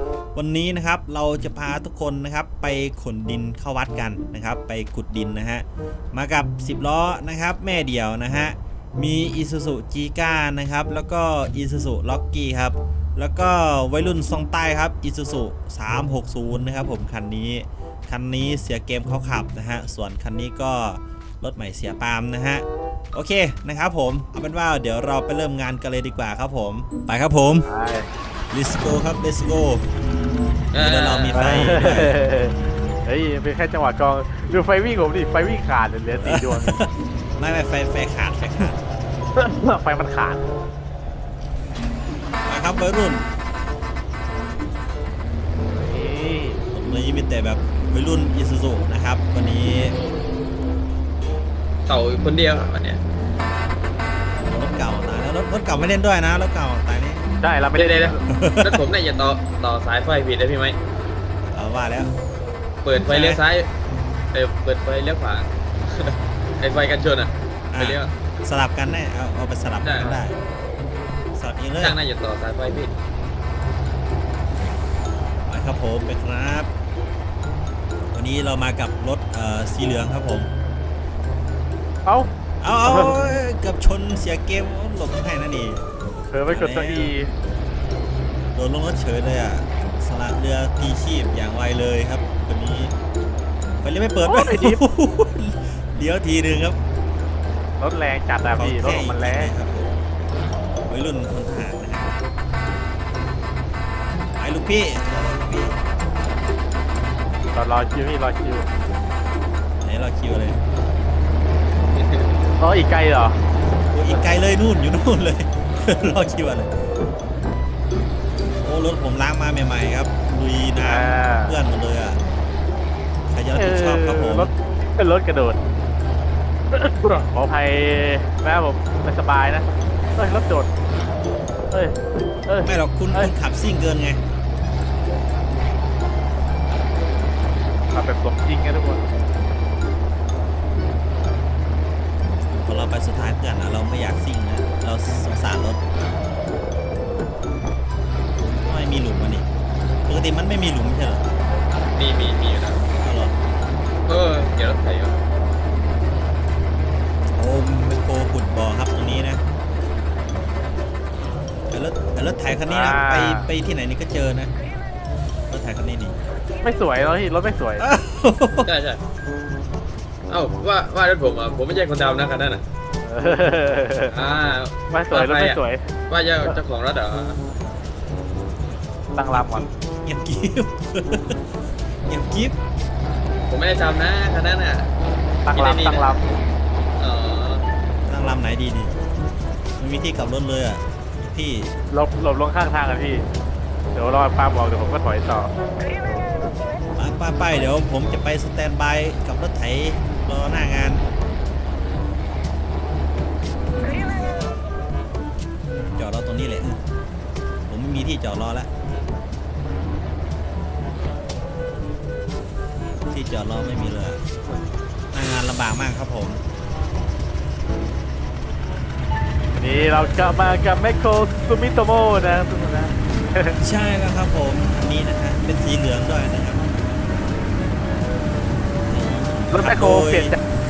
วันนี้นะครับเราจะพาทุกคนนะครับไปขนดินเข้าวัดกันนะครับ ไปขุดดินนะฮะมากับ 10 ล้อนะครับ แม่เดี่ยวนะฮะ มี Isuzu g ก้านะครับ แล้วก็ Isuzu Locky ครับ แล้วก็วัยรุ่นทรงใต้ครับ Isuzu 360 นะครับผมคันนี้ คันนี้เสียเกมเขาขับนะฮะ ส่วนคันนี้ก็รถใหม่เสียปาล์มนะฮะ โอเคนะครับผม เอาเป็นว่าเดี๋ยวเราไปเริ่มงานกันเลยดีกว่าครับผม ไปครับผมใช่ let's go ครับ let's go เดี๋ยวเรามีไฟด้วยเฮ้ยเป็นแค่จังหวะกองดูไฟวิ่งผมดิไฟวิ่งขาดเหลือสี่ดวงไม่ไม่ไฟไฟขาดไฟขาด ไฟมันขาดมาครับวัยรุ่นนี่วันนี้มีแต่แบบวัยรุ่น Isuzu นะครับ วันนี้เขาคนเดียวอะวันเนี้ยรถเก่าตายแล้วรถรถเก่าไม่เล่นด้วยนะรถเก่าตายนี่ได้เราไม่เดี๋ได้ยวเดี๋ยวเดี๋ยวรถผมเนี่ยอย่าต่อต่อสายไฟผิดนะพี่ไหมเอาว่าแล้ว เปิดไฟเลี้ยวซ้ายเออเปิดไฟเลี้ยวขวาไอไฟกันชนอะไฟเลี้ยว สลับกันได้เอาเอาไปสลับกันได้ได้ สลับเองเลยช่างน่าจะต่อสายไฟผิดไปครับผมไปครับ วันนี้เรามากับรถเอ่อสีเหลืองครับผม เอ้า เอาเอาเอาเกือบชนเสียเกมหลบให้นั่นนี่เธอไม่กดตัวอีโดนลงรถเฉยเลยอะสละเรือพีชีพอย่างไวเลยครับวันนี้ไฟเลี้ยวไม่เปิดด้วยเดี๋ยวทีหนึ่งครับ รถแรงจัดอะพี่รถของมันแรงครับผมวัยรุ่นคนทหารนะฮะไปลูกพี่ลูกพี่ตอนรอคิวพี่รอคิวไหนเราคิวเลยรออีกไกลเหรอโอ้ยอีกไกลเลยนู่นอยู่นู่นเลย รอคิวอะไรโอ้รถผมล้างมาใหม่ๆครับลุยน้อ่าำเพื่อนหมดเลยอะใครจะรับผิดชอบครับผมรถเป็นรถกระโดด ขออภัยแม่ผมไม่สบายนะเฮ้ยรถโดดเฮ้ยเฮ้ย ไม่หรอกคุณเอ้ยคุณขับซิ่งเกินไง ขับแบบสมจริงกันทุกคนพอเราไปสุดท้ายเพื่อนอะเราไม่อยากซิ่งนะ เราสงสารรถไม่มีหลุมมันนี่ปกติมันไม่มีหลุมใช่เหรอมีมีมีอยู่นะเอาเหรอเออ เดี๋ยวรถไถวะ โอ้ไมโครขุดบ่อครับตรงนี้นะแต่รถแต่รถไถคันนี้นะไปไปที่ไหนนี่ก็เจอนะรถไถคันนี้นี่ไม่สวยแล้วพี่รถไม่สวย อ้าวใช่ใช่เอ้าว่าว่ารถผมอะผมไม่ใช่คนดำนะคันนั้นอะอ่าไม่สวยรถไม่สวยว่าเจ้าเจ้าของรถเหรอตั้งลำก่อนเงียบกิ๊บเงียบกิ๊บผมไม่ได้ทำนะคันนั้นอะ ตั้งที่ในนี่ลำตั้งนะลอ๋อนั่ง ลำไหนดีดีมันมีที่กลับรถเลยอะพี่ำหลบหลบลงข้างทางกันพี่ เดี๋ยวรอปาบอกเดี๋ยวผมก็ถอยต่อไปไปไปเดี๋ยวผมจะไปสแตนบายกับรถไถรอหน้างาน จอดรอตรงนี้เลยผมไม่มีที่จอดรอแล้ว ที่จอดรอไม่มีเลยอะหน้างานลำบากมากครับผมวั นนี้เรากลับมากับแมคโครซูมิโตโมนะทุกคนนะใช่แล้วครับผมอันนี้นะฮะเป็นสีเหลืองด้วยนะครับรถแมคโครเปลี่ยนจาก